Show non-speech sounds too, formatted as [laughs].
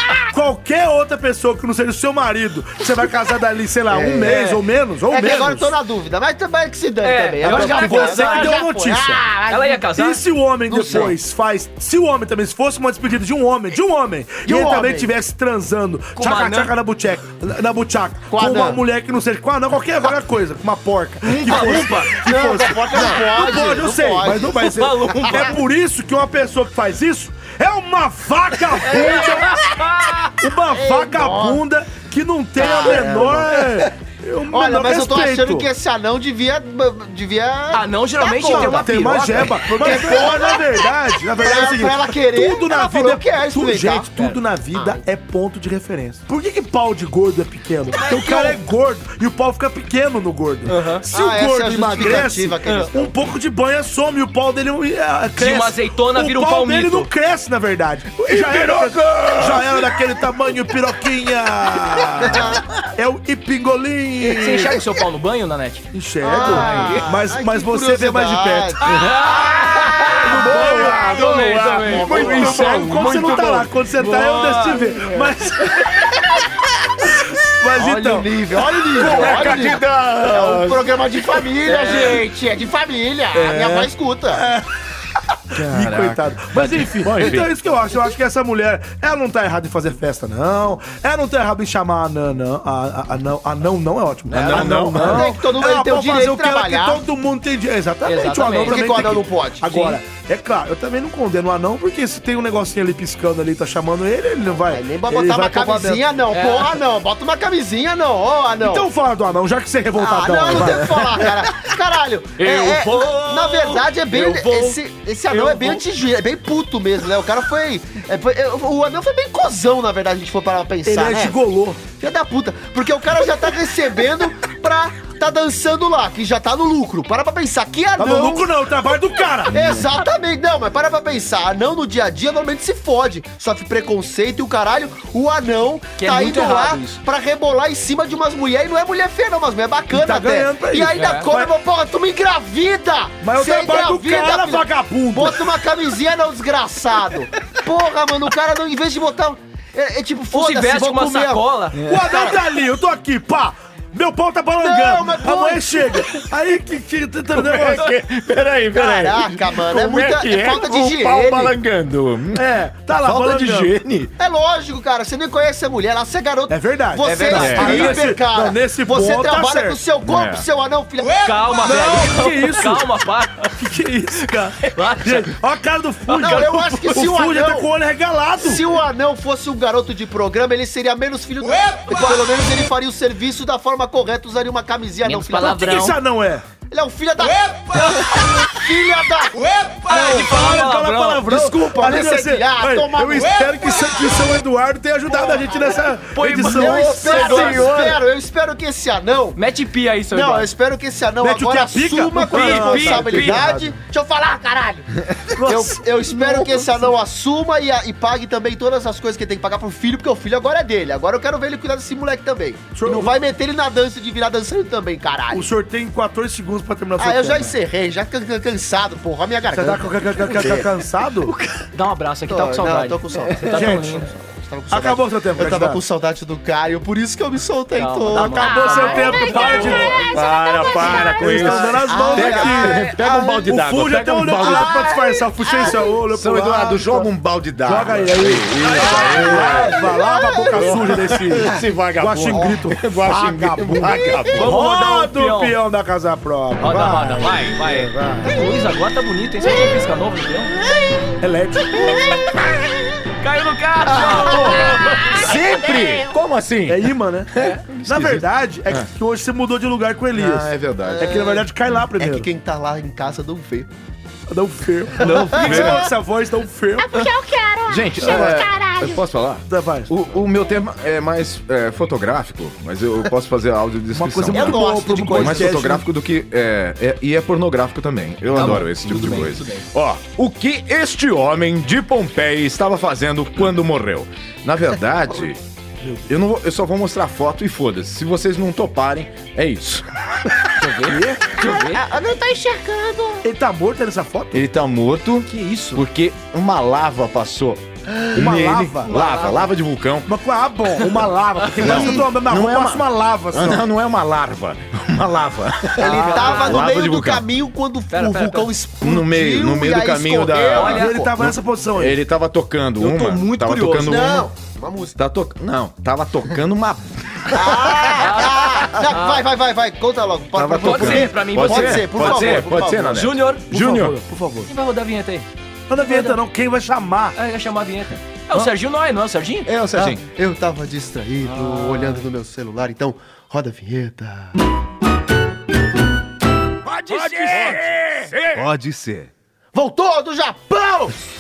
qualquer outra pessoa que não seja o seu marido, que você vai casar dali, sei lá, um mês ou menos, ou É que menos. agora eu tô na dúvida, mas também é que se dane É, também. eu acho que já ela foi. você que Ah, deu já foi. notícia. Ah, Ela ia casar? E se o homem Não sei. depois faz. Se o homem também, se fosse uma despedida de um homem, de um homem, e, De um ele também homem. estivesse transando, tchaca, anã? tchaca na bucheca, na buchaca, com, a uma anã. mulher que não seja com a anã, qualquer qualquer coisa, com uma porca. Que fosse, que não, fosse. fofoca não Não pode, pode, eu não sei, pode. mas não vai ser. Lumpa-lumpa. É por isso que uma pessoa que faz isso é [laughs] uma vagabunda. uma vagabunda que não tem a menor. [laughs] O menor Olha, mas eu tô respeito. achando que esse anão devia. devia. Anão geralmente Tá bom, tem uma Tem piroca. uma jeba. Mas, porra, na verdade, na verdade é o Pra- seguinte. pra ela querer, tudo na ela vida. falou que é, Ah. tudo, explicar. gente, tudo na vida é ponto de referência. Por que, que pau de gordo é pequeno? Porque o cara é gordo e o pau fica pequeno no gordo. Se Ah, essa o é gordo a emagrece, justificativa que eles um pouco de banha some e o pau dele é, cresce. uma azeitona vira um O pau palmito. dele não cresce, na verdade. Já era, já era daquele tamanho, piroquinha. é o ipingolim. Você enxerga o seu pau no banho, Nanete? Enxergo. Ah, mas ai, mas que você vê mais de curiosidade. perto. Ah, Também, também. Muito bom. Quando você não tá lá, quando você tá, eu deixo te ver. Mas. [laughs] Mas então. nível, olha o nível. Olha o nível. É um programa de família, gente. É de família. A É. minha avó escuta. Ih, coitado. Mas enfim, então é isso que eu acho. Eu acho que essa mulher, ela não tá errada em fazer festa, não. Ela não tá errada em chamar a Nan, não. A, a, a não, a não, não é ótimo. A não, não. É que todo mundo Ela tem o pode direito fazer de o que ela que trabalhar. todo mundo tem direito. Exatamente. O anão Exatamente. Por que também que o anão tem não pode? Agora, é claro, eu também não condeno o anão, porque se tem um negocinho ali piscando ali, tá chamando ele, ele não vai. É, nem pra ele botar vai uma pra lá dentro. camisinha, não. Porra, não. Bota uma camisinha, não. Ó, anão. Então fala do anão, já que você é Ah, revoltadão. não, não vai. tem o que falar, cara. Caralho. Eu é- é- vou, na- na verdade, é bem. eu vou, Esse, esse anão é bem antijuiz, é bem puto mesmo, né? O cara foi. é, foi- é, o anão foi bem cozão, na verdade, a gente for parar pra Ele pensar. é né? gigolô. Filha da puta. Porque o cara já tá recebendo pra tá dançando lá, que já tá no lucro. Para pra pensar. Que Tá anão. maluco não, o trabalho do cara. [laughs] Exatamente, não, mas para pra pensar, anão no dia a dia normalmente se fode, sofre preconceito e o caralho, o anão Que é tá muito indo lá errado isso. pra rebolar em cima de umas mulheres, e não é mulher feia não, mas mulher bacana E tá até. ganhando pra e isso, ainda é. cobra, Mas- mas... porra, tu me engravida! Mas o Você trabalho do engravida, cara, filho. vagabundo. Bota uma camisinha, não, desgraçado! Porra, mano, o cara não, em vez de botar... É, é tipo, Ou se foda-se, veste com vou uma É. comer. sacola. O anão tá ali, eu tô aqui, pá. Meu pau tá balangando. Não, mas pô- Amanhã chega. Aí que que tá dando Peraí, peraí. Caraca, mano, é Como muita que é falta de o pau higiene. balangando. É, tá lá falta de balangando. higiene. É lógico, cara. Você nem conhece a mulher, lá você é garoto. É verdade, Você é é, verdade. stripper, É, nesse- cara. não, nesse você ponto tá trabalha certo. com o seu corpo, É. seu anão, filha. Calma, velho. Que isso? Calma, para. Que isso, cara? Relaxa. Gente, Olha a cara do Fuji. Não, eu acho que o se o Fuji tá anão- com o olho regalado. Se o anão fosse um garoto de programa, ele seria menos filho do. Pelo menos ele faria o serviço da forma correta, usaria uma camisinha não Menos filha da. O que, que esse anão é? Ele é um filho da. filha da. Para de falar Fala palavrão. palavrão. Desculpa, Olha, mas esse- Ah, Olha, toma Eu no- espero que, se- que o São Eduardo tenha ajudado a gente nessa Põe edição. Eu espero, eu Senhora. espero, eu espero que esse anão. Mete pia aí, seu Não, eu Eduardo. espero que esse anão Mete o agora que a pica? assuma com Pi, pi, responsabilidade. Deixa eu falar, caralho. Eu, eu espero que esse anão assuma e, a- e pague também todas as coisas que ele tem que pagar pro filho, porque o filho agora é dele. Agora eu quero ver ele cuidar desse moleque também. Senhor, E não o- vai meter ele na dança de virar dançando também, O caralho. senhor tem 14 segundos pra terminar o seu Ah, eu já tema. encerrei, já can- can- cansado, porra, a minha Você garganta. tá ca- ca- ca- ca- cansado? Dá um abraço aqui, Tô- tá com saudade. Não, tô com saudade. Tá tão Gente, lindo. Tava com saudade. acabou o seu tempo. Eu tava candidato. com saudade do Caio, por isso que eu me soltei Calma, todo. É dá uma- Acabou Acabou o seu tempo. Para de... tá Para, para Ah, com Eles isso. estão dando as mãos Ai, aqui. ai, Pega um balde O d'água. Fuji até pega um olhou pro balde lado pra disfarçar. O Fuji só olhou pro São lado. Eduardo, joga um balde d'água. Joga aí, aí. Lava, lava a boca suja desse... Esse [laughs] vagabundo. Guaxingrito. Guaxingrito. Vagabundo. Vamos rodar um Roda o peão. peão da casa própria. Roda, vai. roda, vai, vai. Luiz, agora tá bonito, hein? Você viu o pisca novo então? do peão? Elétrico. Caiu no caixa! Sempre! Como assim? É imã, né? Na verdade, é que hoje você mudou de lugar com o Elias. Ah, é verdade. É que na verdade cai lá É primeiro. que quem tá lá em casa não vê. Não feio. Não feio. Por que você falou com essa voz tão feio? É porque eu quero. Gente, chega é, de caralho. eu posso falar? Tá, vai. O, o meu tema é mais é, fotográfico, mas eu posso fazer áudio de descrição. coisa É Eu muito boa gosto de pro mais coisa. podcast, fotográfico do que. É, é- e é pornográfico também. Eu adoro esse tipo de coisa. Ó, o que este homem de Pompeia estava fazendo quando morreu? Na verdade. Eu, não vou- eu só vou mostrar foto e foda-se. Se vocês não toparem, é isso. Eu não tô enxergando. Ele tá morto nessa foto? Ele tá morto Que isso? porque uma lava passou. Uma nele. lava? Lava, lava de vulcão. Mas, ah, bom, uma lava. Porque Não, parece que eu tô andando na não rua, é uma- passa uma lava. Assim, Ah, ó. Não, não é uma larva. [laughs] Uma lava. Ele tá tava no lava de meio do vulcão. caminho quando Pera, o pera, vulcão pera. explodiu. No meio- no meio e do aí caminho da- escorreu. Olha, E ele tava nessa posição aí. Ah, Ele tava tocando Eu uma. tô muito tava curioso. tocando Não, uma. uma música. Tá to... Não, tava tocando uma. Ah, não, vai, vai, vai, vai. Conta logo. Pode, Tava pode, Pode pode tocando. ser, pra mim, pode ser. por pode favor, ser, por pode ser, favor. Nané. Júnior, Por Júnior. favor, Por favor. quem vai rodar a vinheta aí? Manda a vinheta, não. Quem vai chamar? Ah, eu ia chamar a vinheta. É o Serginho Noé, não é o Serginho? É, o Serginho. Ah, eu tava distraído, Ah. olhando no meu celular, então roda a vinheta. Pode, ser. Pode ser. Voltou do Japão!